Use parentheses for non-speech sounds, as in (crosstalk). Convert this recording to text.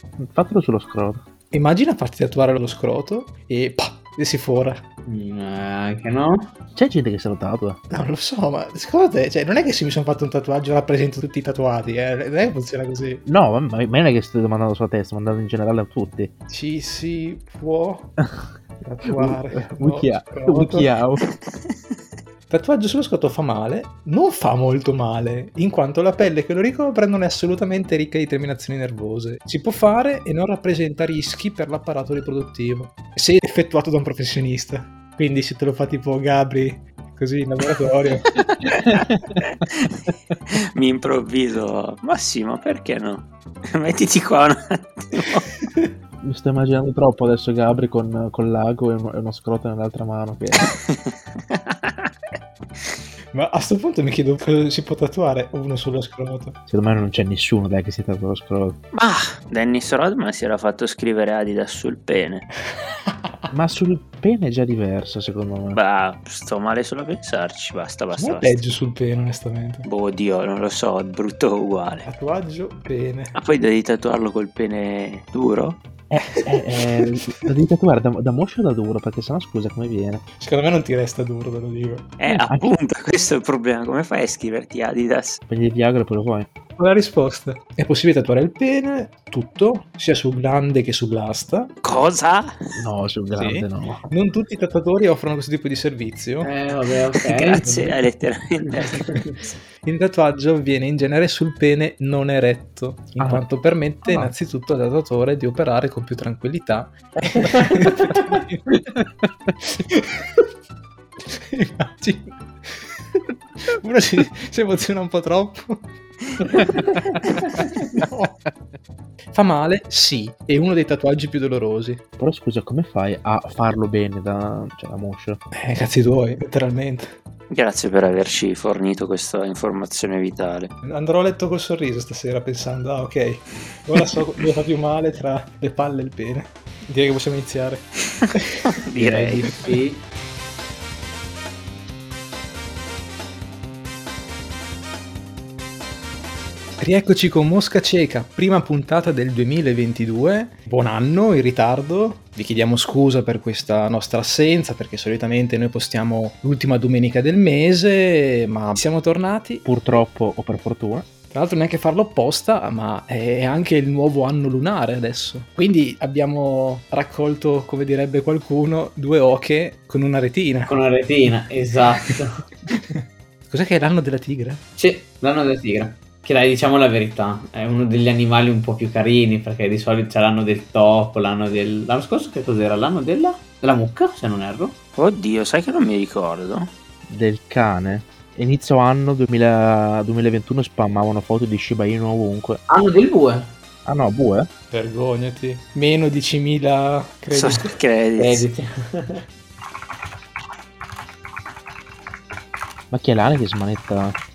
Fatelo sullo scroll. Immagina farti tatuare lo scroto e pa, e si fora. Mm, anche no. C'è gente che se lo tatua. Non lo so, ma secondo te, cioè, non è che se mi sono fatto un tatuaggio rappresento tutti i tatuati, eh? Non è che funziona così. No, ma, ma non è che sto domandando sulla testa, sto mandando in generale a tutti. Ci si può tatuare. (laughs) lo Wikia- scroto? Wikiao. (laughs) Tatuaggio sullo scroto fa male? Non fa molto male, in quanto la pelle che lo ricopre non è assolutamente ricca di terminazioni nervose. Si può fare e non rappresenta rischi per l'apparato riproduttivo, se effettuato da un professionista. Quindi se te lo fa tipo Gabri, così in (laughs) laboratorio, (laughs) Mi improvviso. Massimo, perché no? Mettiti qua un attimo. Mi sto immaginando troppo adesso Gabri con, con l'ago e uno, e uno scroto nell'altra mano. Che... Ma a sto punto mi chiedo eh, si può tatuare uno sullo scroto. Secondo me non c'è nessuno dai, che si tatua lo scroll. Ma Dennis Rodman si era fatto scrivere Adidas sul pene. Ma sul pene è già diverso, secondo me. Bah, sto male solo a pensarci. Basta, basta, Ma è basta. peggio sul pene, onestamente. Boh, oddio, non lo so, è brutto uguale. Tatuaggio, pene. Ma poi devi tatuarlo col pene duro? Eh, eh, lo devi tatuare da, da moscio o da duro? Perché sennò scusa come viene. Secondo me non ti resta duro, te lo dico. Eh, Eh, anche- appunto, (laughs) questo è il problema. Come fai a scriverti Adidas? Prendi il Viagra e poi lo vuoi. La risposta. È possibile tatuare il pene, tutto, sia su glande che su blasta. Cosa? No, sul grande Sì. no. Non tutti i tatuatori offrono questo tipo di servizio. Eh, vabbè, ok. (laughs) (laughs) Grazie, hai letteralmente. Il tatuaggio avviene in genere sul pene non eretto, in Ah. quanto permette Ah. innanzitutto al tatuatore di operare con più tranquillità. (laughs) Immagino. Uno si, si emoziona un po' troppo. No. Fa male? Sì, è uno dei tatuaggi più dolorosi. (laughs) Però scusa, come fai a farlo bene da, cioè, da moscio? Eh, cazzi tuoi, letteralmente. Grazie per averci fornito questa informazione vitale. Andrò a letto col sorriso stasera pensando, ah ok, ora so cosa fa più male tra le palle e il pene. Direi che possiamo iniziare. Direi. di sì. Rieccoci con Mosca Cieca, prima puntata del 2022. Buon anno in ritardo. Vi chiediamo scusa per questa nostra assenza perché solitamente noi postiamo l'ultima domenica del mese, ma siamo tornati. Purtroppo o per fortuna. Tra l'altro neanche farlo apposta, ma è anche il nuovo anno lunare adesso. Quindi abbiamo raccolto, come direbbe qualcuno, due oche con una retina. Con una retina, (laughs) esatto. (laughs) Cos'è che è l'anno della tigre? Sì, l'anno del tigre. Che dai, diciamo la verità, è uno degli animali un po' più carini, perché di solito c'è l'anno del topo, l'anno del... L'anno scorso che cos'era? L'anno della... della mucca, se non erro. Oddio, sai che non mi ricordo? Del cane. Inizio anno 2000 2021 spammavano foto di Shiba Inu ovunque. Anno del bue. Ah no, bue? Vergognati. Meno 10.000 So- crediti. credits. Crediti. Ma chi è l'ane che smanetta?